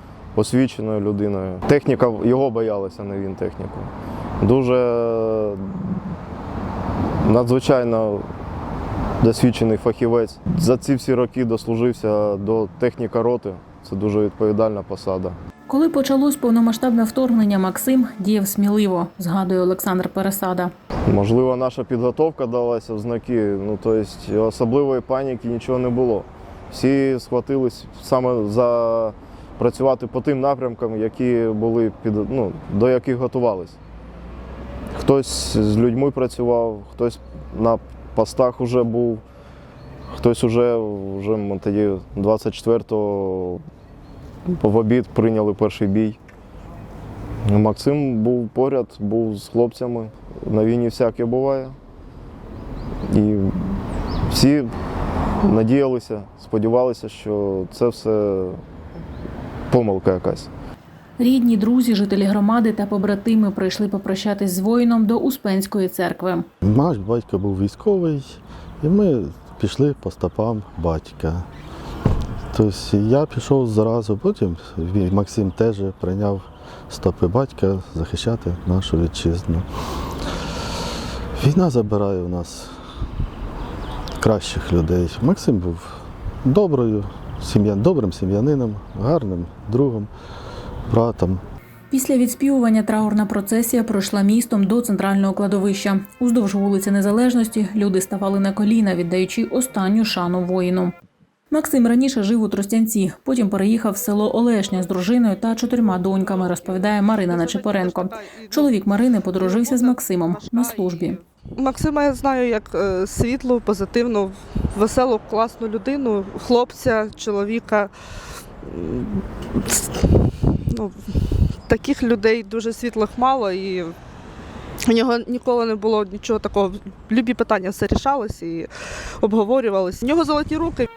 освіченою людиною. Техніка його боялася, не він техніку. Дуже надзвичайно досвідчений фахівець. За ці всі роки дослужився до техніка роти. Це дуже відповідальна посада. Коли почалось повномасштабне вторгнення, Максим діяв сміливо, згадує Олександр Пересада. Можливо, наша підготовка далася в знаки. Ну, тобто особливої паніки нічого не було. Всі схватились саме за працювати по тим напрямкам, які були під, ну, до яких готувались. Хтось з людьми працював, хтось на постах вже був, хтось уже, вже тоді 24-го в обід прийняли перший бій. Максим був поряд, був з хлопцями. На війні всяке буває. І всі надіялися, сподівалися, що це все помилка якась. Рідні, друзі, жителі громади та побратими прийшли попрощатись з воїном до Успенської церкви. Наш батько був військовий, і ми пішли по стопам батька. Тобто я пішов зразу, потім Максим теж прийняв стопи батька захищати нашу вітчизну. Війна забирає у нас кращих людей. Максим був доброю, сім'я, добрим сім'янином, гарним другом, братом. Після відспівування траурна процесія пройшла містом до центрального кладовища. Уздовж вулиці Незалежності люди ставали на коліна, віддаючи останню шану воїну. Максим раніше жив у Тростянці, потім переїхав в село Олешня з дружиною та чотирма доньками, розповідає Марина Нечипоренко. Чоловік Марини подружився з Максимом на службі. Максима я знаю як е, світлу, позитивну, веселу, класну людину, хлопця, чоловіка. Ну, таких людей дуже світлих мало і у нього ніколи не було нічого такого. Любі питання все рішались і обговорювалось. У нього золоті руки.